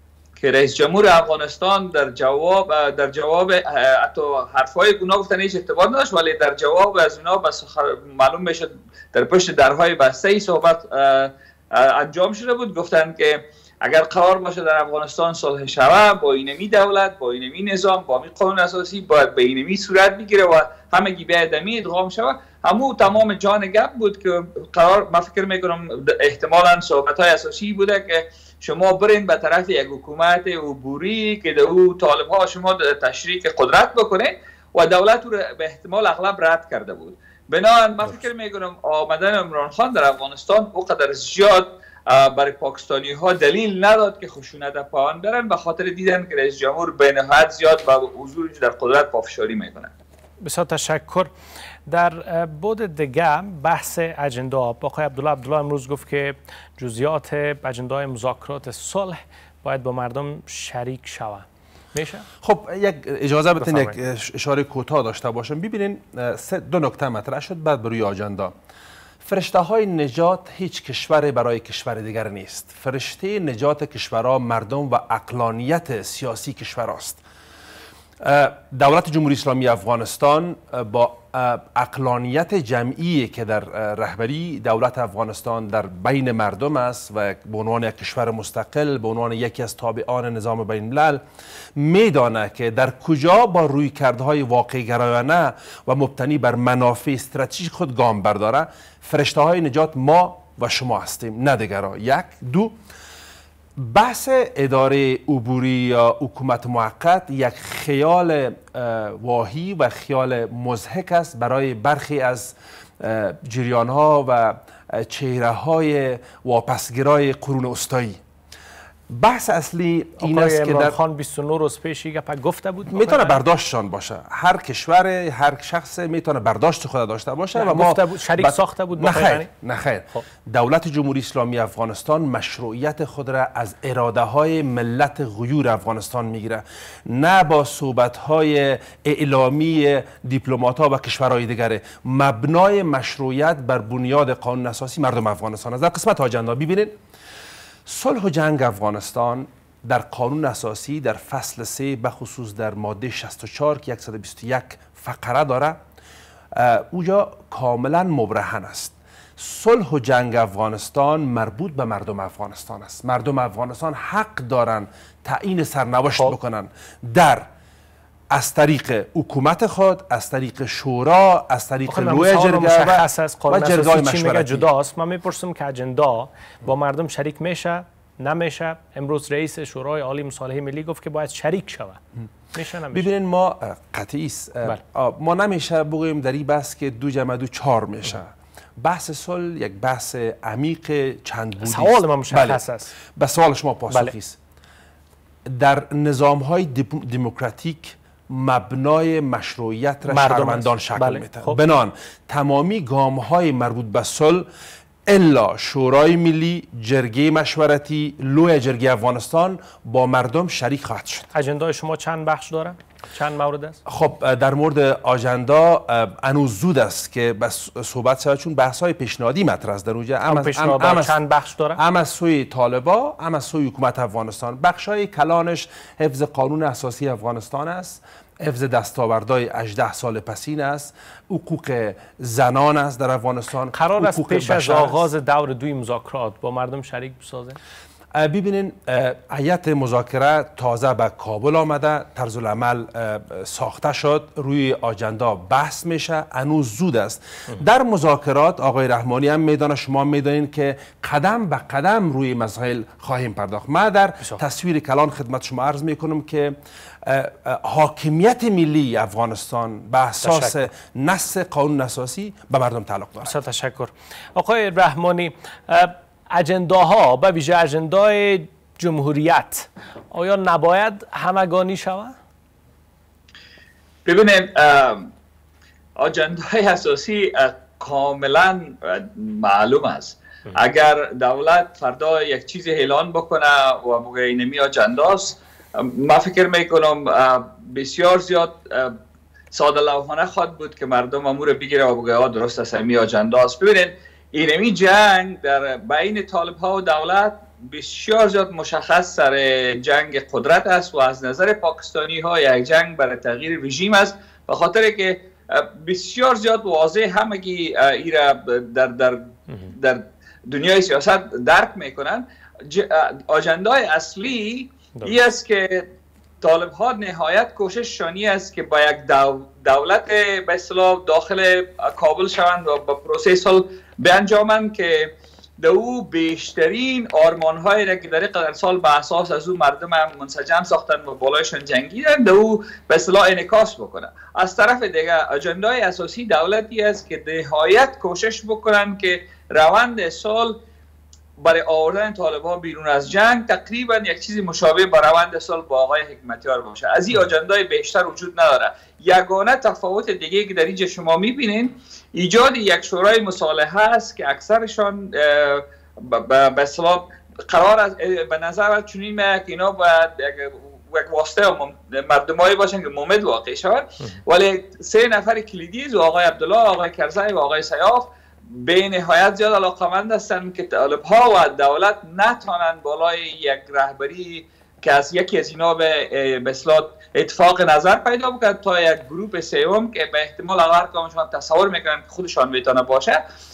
که رئیس جمهور افغانستان در جواب در جواب حتی حرفای اونا گفتن هیچ اعتبار نداشت ولی در جواب از اونا بس معلوم میشه در پشت درهای بسته ای صحبت انجام شده بود. گفتن که اگر قرار باشه در افغانستان صلح شوه با اینمی دولت با اینمی نظام با این قانون اساسی باید به اینمی صورت بگیره و همگی به دمی ادغام شوه همو تمام جان گپ بود که قرار ما فکر می‌کنم احتمالا صحبت های اساسی بوده که شما برین به طرف یک حکومت عبوری که در او طالب ها شما تشریک قدرت بکنه و دولت رو به احتمال اغلب رد کرده بود. بنابراین من فکر می‌کنم آمدن عمران خان در افغانستان او قدر زیاد برای پاکستانی ها دلیل نداد که خشونت پایان برن به خاطر دیدن که رئیس جمهور به نهایت زیاد و حضور در قدرت پافشاری می‌کنه بسیار تشکر. در بود دیگه بحث اجندا. آقای عبدالله عبدالله امروز گفت که جزیات اجندای مذاکرات صلح باید با مردم شریک شوند. میشه؟ خب یک اجازه بدین یک اشاره کوتاه داشته باشم. ببینین دو نکته مطرح شد بعد بروی آجندا. فرشته های نجات هیچ کشور برای کشور دیگر نیست. فرشته نجات کشورها مردم و اقلانیت سیاسی کشور است. دولت جمهوری اسلامی افغانستان با اقلانیت جمعی که در رهبری دولت افغانستان در بین مردم است و به عنوان یک کشور مستقل به عنوان یکی از تابعان نظام بین الملل میدانه که در کجا با روی کردهای واقع گرایانه و مبتنی بر منافع استراتژیک خود گام برداره فرشته های نجات ما و شما هستیم. نه دیگرا یک دو بحث اداره عبوری یا حکومت موقت یک خیال واهی و خیال مزهک است برای برخی از جریان ها و چهره های واپسگرای قرون استایی. بحث اصلی این است که در خان 29 روز پیش گفته بود. می‌تونه برداشتشان باشه. هر کشور هر شخص می‌تونه برداشت خود داشته باشه و ما بود شریک ساخته بود نه خیر نه خیر. خب. دولت جمهوری اسلامی افغانستان مشروعیت خود را از اراده های ملت غیور افغانستان می‌گیره. نه با صحبت های اعلامی دیپلمات ها و کشورهای دیگره مبنای مشروعیت بر بنیاد قانون اساسی مردم افغانستان است. در قسمت آجندا ببینید صلح و جنگ افغانستان در قانون اساسی در فصل سه بخصوص در ماده 64 که 121 فقره داره اوجا کاملا مبرهن است. صلح و جنگ افغانستان مربوط به مردم افغانستان است. مردم افغانستان حق دارند تعیین سرنوشت خب. بکنن. در از طریق حکومت خود از طریق شورا از طریق لوی جرگه مشخص است و جرگه چی میگه؟ جداست. من می‌پرسم که اجندا با مردم شریک میشه؟ نمیشه؟ امروز رئیس شورای عالی مصالحه ملی گفت که باید شریک شود. میشه نمیشه؟ ببینین ما قطعی است. بله. ما نمیشه بگوییم در این بحث که دو جمع دو چهار میشه. بحث صلح یک بحث عمیق چند بودی سوال ما مشخص بله. است. به سوال شما پاسخی است. در نظام های دموکراتیک مبنای مشروعیت را شهروندان شکل بله. میده خب. بنان تمامی گام های مربوط به صلح الا شورای ملی جرگه مشورتی لوی جرگه افغانستان با مردم شریک خواهد شد اجندای شما چند بخش داره چند مورد است؟ خب در مورد آجندا انوز زود است که بس صحبت شود چون بحث های پیشنهادی مطرح است در اونجا. هم هم چند بخش داره؟ هم از سوی طالبا هم از سوی حکومت افغانستان. بخش های کلانش حفظ قانون اساسی افغانستان است حفظ دستاوردهای 18 سال پسین است حقوق زنان است در افغانستان قرار است پیش از. آغاز دور دوی مذاکرات با مردم شریک بسازه ببینین هیئت مذاکره تازه به کابل آمده طرز العمل ساخته شد روی آجندا بحث میشه هنوز زود است در مذاکرات آقای رحمانی هم میدانه شما می‌دانین که قدم به قدم روی مسائل خواهیم پرداخت ما در تصویر کلان خدمت شما عرض می‌کنم که حاکمیت ملی افغانستان به اساس. نص قانون اساسی به مردم تعلق دارد تشکر آقای رحمانی اجنداها به ویژه اجندای جمهوریت آیا نباید همگانی شود؟ ببینید آجنده های اساسی کاملا معلوم است. اگر دولت فردا یک چیز اعلان بکنه و بگه اینمی آجنده است ما فکر می‌کنم بسیار زیاد ساده لوحانه خواهد بود که مردم امور بگیره و بگه درست است اینمی آجنده است. ببینید اینمی جنگ در بین طالب ها و دولت بسیار زیاد مشخص سر جنگ قدرت است و از نظر پاکستانی ها یک جنگ برای تغییر رژیم است. به خاطر که بسیار زیاد واضح همگی ای را در, در, در دنیای سیاست درک می‌کنن آجندای اصلی ای است که طالب ها نهایت کوشش شانی است که با یک دو- دولت به داخل کابل شوند و با پروسه صلح بانجامند که در او بیشترین آرمان های را که در قدر سال به اساس از او مردم منسجم ساختن و بالایشان جنگیدن در او به اصطلاح انعکاس بکنه از طرف دیگه اجندای اساسی دولتی است که نهایت کوشش بکنن که روند صلح برای آوردن طالبان بیرون از جنگ تقریبا یک چیزی مشابه با روند صلح با آقای حکمتیار باشه. از این اجندای بیشتر وجود نداره. یگانه تفاوت دیگه که در اینجا شما می‌بینین ایجاد یک شورای مصالحه است که اکثرشان به قرار از به نظر چنین میاد که اینا باید یک- واسطه مردمایی باشن که مومد واقع شود ولی سه نفر کلیدی و آقای عبدالله آقای کرزی و آقای سیاف به نهایت زیاد علاقمند هستند که طالب ها و دولت نتانند بالای یک رهبری که از یکی از اینا به به اصطلاح اتفاق نظر پیدا بکند تا یک گروپ سوم که به احتمال هر کامشان تصور می‌کنن که خودشان می‌تونه باشه